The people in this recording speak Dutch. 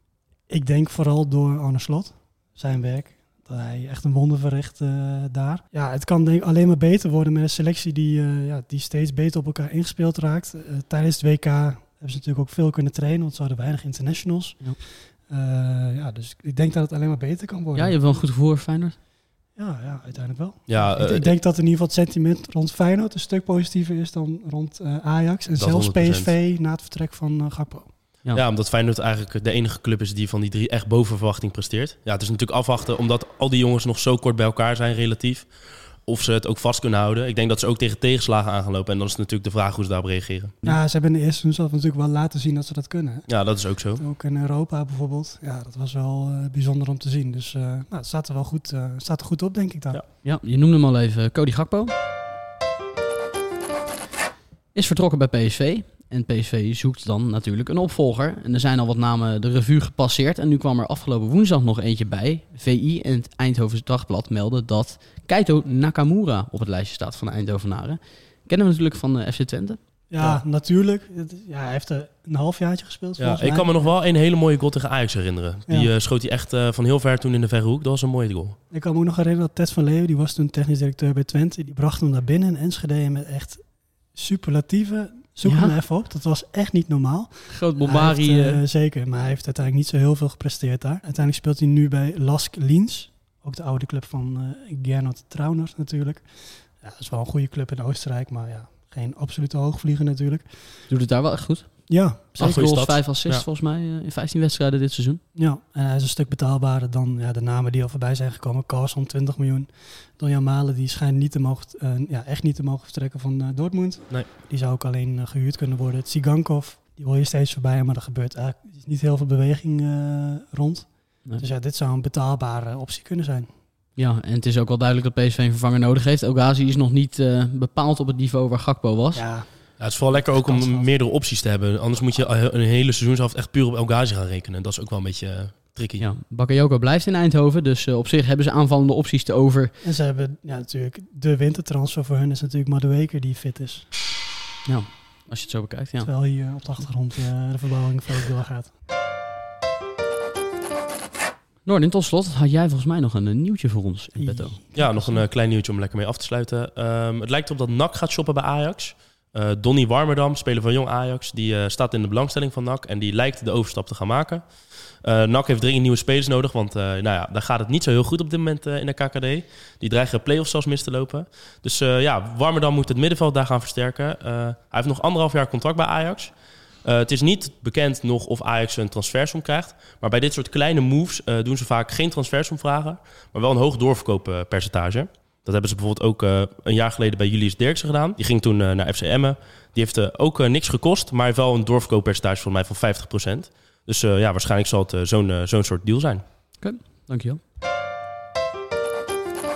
Ik denk vooral door Arne Slot, zijn werk. Dat hij echt een wonder verricht eh, daar. Ja, het kan denk ik alleen maar beter worden met een selectie die, eh, ja, die steeds beter op elkaar ingespeeld raakt. Eh, tijdens het WK hebben ze natuurlijk ook veel kunnen trainen, want ze hadden weinig internationals. Ja. Eh, ja, dus ik denk dat het alleen maar beter kan Ja, worden. je hebt wel een goed gevoel voor Feyenoord? ja, ja, uiteindelijk wel. Ja, ik, ik denk dat in ieder geval het sentiment rond Feyenoord een stuk positiever is dan rond eh, Ajax. En zelfs 100%. PSV na het vertrek van Gakpo. Ja. Ja. omdat Feyenoord eigenlijk de enige club is die van die drie echt boven verwachting presteert. Ja, het is natuurlijk afwachten, omdat al die jongens nog zo kort bij elkaar zijn relatief. Of ze het ook vast kunnen houden. Ik denk dat ze ook tegen tegenslagen aan gaan lopen. En dan is het natuurlijk de vraag hoe ze daarop reageren. Ja, ze hebben in de eerste zelf natuurlijk wel laten zien dat ze dat kunnen. Ja, dat is ook zo. Ook in Europa bijvoorbeeld. Ja, dat was wel eh, bijzonder om te zien. Dus eh, nou, het staat er wel goed, eh, staat er goed op, denk ik dan. Ja. Ja, je noemde hem al even, Cody Gakpo. Is vertrokken bij PSV. En PSV zoekt dan natuurlijk een opvolger. En er zijn al wat namen de revue gepasseerd. En nu kwam er afgelopen woensdag nog eentje bij. VI en het Eindhovense Dagblad melden dat Keito Nakamura op het lijstje staat van de Eindhovenaren. Kennen we natuurlijk van de FC Twente. Ja, Ja. natuurlijk. Ja, hij heeft er een halfjaartje gespeeld. Ja, ik kan me nog wel een hele mooie goal tegen Ajax herinneren. Die Ja. eh, schoot hij echt eh, van heel ver toen in de verre hoek. Dat was een mooie goal. Ik kan me ook nog herinneren dat Ted van Leeuwen, die was toen technisch directeur bij Twente, die bracht hem naar binnen in Enschede met echt superlatieven. Zoek Ja? hem even op. Dat was echt niet normaal. Groot Bombari. eh, eh, zeker, maar hij heeft uiteindelijk niet zo heel veel gepresteerd daar. Uiteindelijk speelt hij nu bij Lask Liens. Ook de oude club van eh Gernot Trauner natuurlijk. Ja, dat is wel een goede club in Oostenrijk, maar ja, geen absolute hoogvlieger natuurlijk. doet het daar wel echt goed. Ja, goede goals, stad. vijf assists Ja. volgens mij eh, in 15 wedstrijden dit seizoen. Ja, en hij is een stuk betaalbaarder dan ja, de namen die al voorbij zijn gekomen. Carlson 20 miljoen. Donjan Malen die schijnt niet te mogen, eh, ja, echt niet te mogen vertrekken van eh, Dortmund. Nee. Die zou ook alleen eh, gehuurd kunnen worden. Tsigankov, die hoor je steeds voorbij, maar er gebeurt eigenlijk niet heel veel beweging eh, rond. Nee. Dus ja, dit zou een betaalbare optie kunnen zijn. Ja, en het is ook wel duidelijk dat PSV een vervanger nodig heeft. El Ghazi is nog niet eh, bepaald op het niveau waar Gakpo was. Ja, Ja, het is vooral lekker ook om meerdere opties te hebben. Anders moet je een hele seizoenshelft echt puur op El Ghazi gaan rekenen. Dat is ook wel een beetje eh, tricky. Ja, Bakayoko blijft in Eindhoven, dus eh, op zich hebben ze aanvallende opties te over. en ze hebben ja, natuurlijk de wintertransfer voor hun is natuurlijk Madueke die fit is. Ja, als je het zo bekijkt, ja. Terwijl hier op de achtergrond eh, de verbouwing veel doorgaat. Noordin, tot slot had jij volgens mij nog een, nieuwtje voor ons in petto. Ja, nog een klein nieuwtje om lekker mee af te sluiten. Ehm, het lijkt erop dat NAC gaat shoppen bij Ajax. Eh Donny Warmerdam, speler van Jong Ajax, die eh, staat in de belangstelling van NAC en die lijkt de overstap te gaan maken. Eh NAC heeft dringend nieuwe spelers nodig, want nou ja, daar gaat het niet zo heel goed op dit moment in de KKD. Die dreigen play-offs zelfs mis te lopen. Dus ja, Warmerdam moet het middenveld daar gaan versterken. Hij heeft nog anderhalf jaar contract bij Ajax. Het is niet bekend nog of Ajax een transfersom krijgt. Maar bij dit soort kleine moves doen ze vaak geen transfersom vragen. Maar wel een hoog doorverkooppercentage. Dat hebben ze bijvoorbeeld ook eh, een jaar geleden bij Julius Dirksen gedaan. Die ging toen eh, naar FC Emmen. Die heeft eh, ook eh, niks gekost, maar heeft wel een doorverkooppercentage van mij van 50%. Dus eh, ja, waarschijnlijk zal het zo'n zo'n soort deal zijn. Dankjewel.